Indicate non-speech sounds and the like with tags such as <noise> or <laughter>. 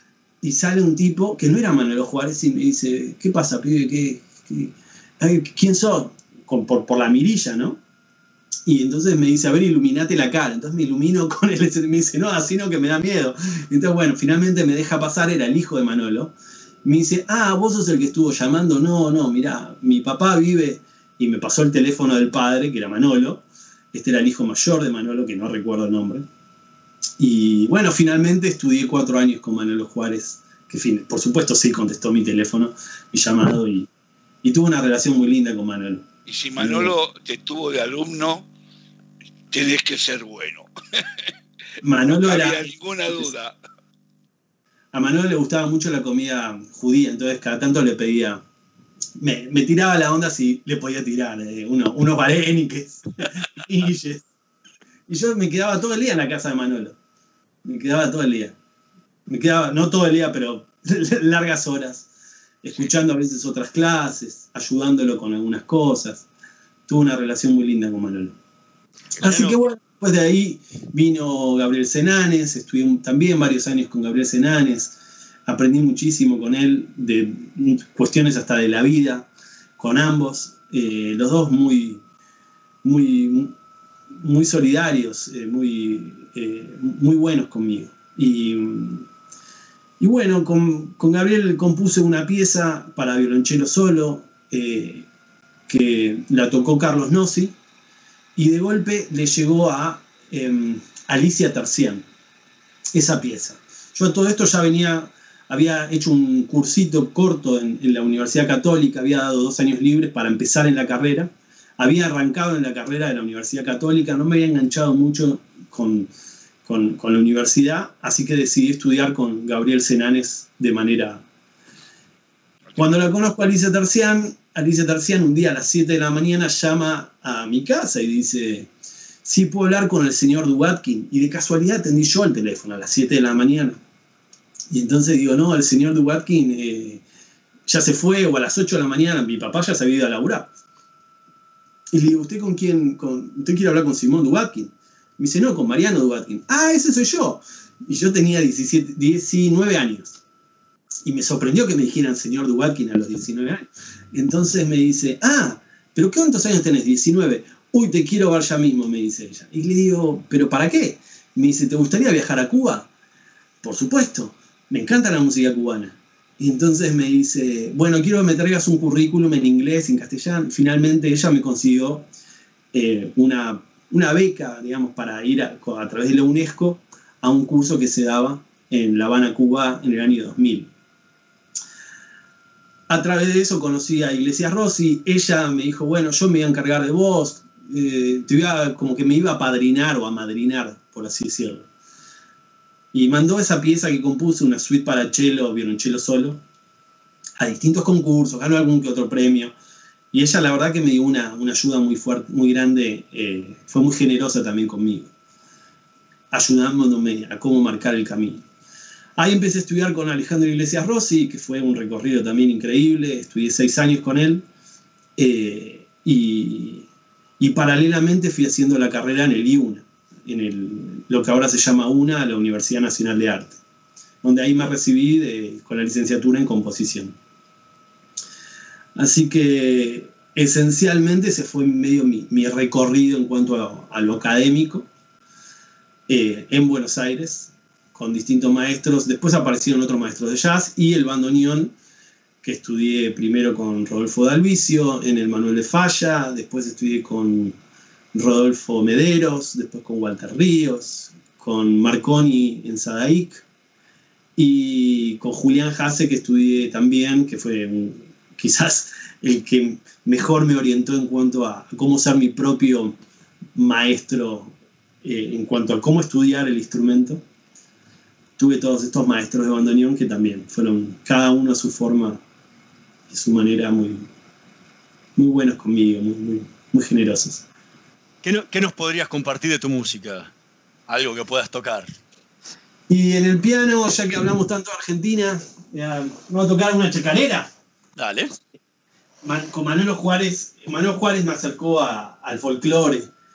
y sale un tipo que no era Manolo Juárez y me dice, ¿qué pasa, pibe? ¿Qué, quién sos? Por, la mirilla, ¿no? Y entonces me dice, a ver, iluminate la cara. Entonces me ilumino <laughs> con él y me dice, no, así no, que me da miedo. Entonces, bueno, finalmente me deja pasar, era el hijo de Manolo. Me dice, ah, vos sos el que estuvo llamando. No, no, mira, mi papá vive, y me pasó el teléfono del padre, que era Manolo. Este era el hijo mayor de Manolo, que no recuerdo el nombre. Y bueno, finalmente estudié cuatro años con Manolo Juárez, que por supuesto sí contestó mi teléfono, mi llamado, y tuve una relación muy linda con Manolo. Y si Manolo te tuvo de alumno, tenés que ser bueno. <laughs> Manolo no era. ninguna duda. A Manolo le gustaba mucho la comida judía, entonces cada tanto le pedía. Me, tiraba la onda si le podía tirar eh, uno, unos varéniques, <laughs> y yo me quedaba todo el día en la casa de Manolo. Me quedaba todo el día. Me quedaba, no todo el día, pero <laughs> largas horas, escuchando a veces otras clases, ayudándolo con algunas cosas. Tuve una relación muy linda con Manolo. Así que bueno, después de ahí vino Gabriel Senanes, estuve también varios años con Gabriel Senanes, aprendí muchísimo con él, de cuestiones hasta de la vida, con ambos, eh, los dos muy, muy, muy solidarios, eh, muy, eh, muy buenos conmigo. Y, y bueno, con, Gabriel compuse una pieza para violonchelo solo, eh, que la tocó Carlos Nossi, y de golpe le llegó a em, Alicia Tarcián, esa pieza. Yo a todo esto ya venía, había hecho un cursito corto en, en la Universidad Católica, había dado dos años libres para empezar en la carrera, había arrancado en la carrera de la Universidad Católica, no me había enganchado mucho con, la universidad, así que decidí estudiar con Gabriel Senanes de manera... Cuando la conozco a Alicia Tercián, Alicia Tercián un día a las 7 de la mañana llama a mi casa y dice, sí puedo hablar con el señor Dubatkin, y de casualidad atendí yo el teléfono a las 7 de la mañana. Y entonces digo, no, el señor Duwatkin eh, ya se fue, o a las 8 de la mañana mi papá ya se había ido a laburar. Y le digo, ¿usted con quién? Con, ¿Usted quiere hablar con Simón Duwatkin? Me dice, no, con Mariano Duwatkin. Ah, ese soy yo. Y yo tenía 17, 19 años. Y me sorprendió que me dijeran señor Duwatkin a los 19 años. Entonces me dice, ah, ¿pero cuántos años tenés? 19. Uy, te quiero ver ya mismo, me dice ella. Y le digo, ¿pero para qué? Me dice, ¿te gustaría viajar a Cuba? Por supuesto, me encanta la música cubana. Y entonces me dice, bueno, quiero que me traigas un currículum en inglés, en castellano. Finalmente ella me consiguió eh, una, una, beca, digamos, para ir a, través de la UNESCO a un curso que se daba en La Habana, Cuba, en el año 2000. A través de eso conocí a Iglesias Rossi. Ella me dijo, bueno, yo me voy a encargar de vos. Eh, te iba, como que me iba a padrinar o a madrinar, por así decirlo. Y mandó esa pieza que compuse, una suite para cello, violonchelo solo, a distintos concursos, ganó algún que otro premio. Y ella la verdad que me dio una, una ayuda muy fuerte, muy grande, eh, fue muy generosa también conmigo, ayudándome a cómo marcar el camino. Ahí empecé a estudiar con Alejandro Iglesias Rossi, que fue un recorrido también increíble, estudié seis años con él, eh, y, y, paralelamente fui haciendo la carrera en el IUNA, en el, lo que ahora se llama UNA, la Universidad Nacional de Arte, donde ahí me recibí con la licenciatura en composición. Así que esencialmente ese fue medio mi, recorrido en cuanto a, lo académico eh, en Buenos Aires, con distintos maestros. Después aparecieron otros maestros de jazz y el bandoneón, que estudié primero con Rodolfo Dalvicio en el Manuel de Falla, después estudié con Rodolfo Mederos, después con Walter Ríos, con Marconi en Sadaic y con Julián Hasse, que estudié también, que fue un, <laughs> quizás el que mejor me orientó en cuanto a cómo ser mi propio maestro, eh, en cuanto a cómo estudiar el instrumento tuve todos estos maestros de bandoneón que también fueron cada uno a su forma y su manera muy, muy buenos conmigo, muy, muy, muy generosos. ¿Qué, no, ¿Qué, nos podrías compartir de tu música? Algo que puedas tocar. Y en el piano, ya que hablamos tanto de Argentina, vamos a tocar una chacarera. Dale. Con Manuel Juárez, Manuel Juárez me acercó a, al folclore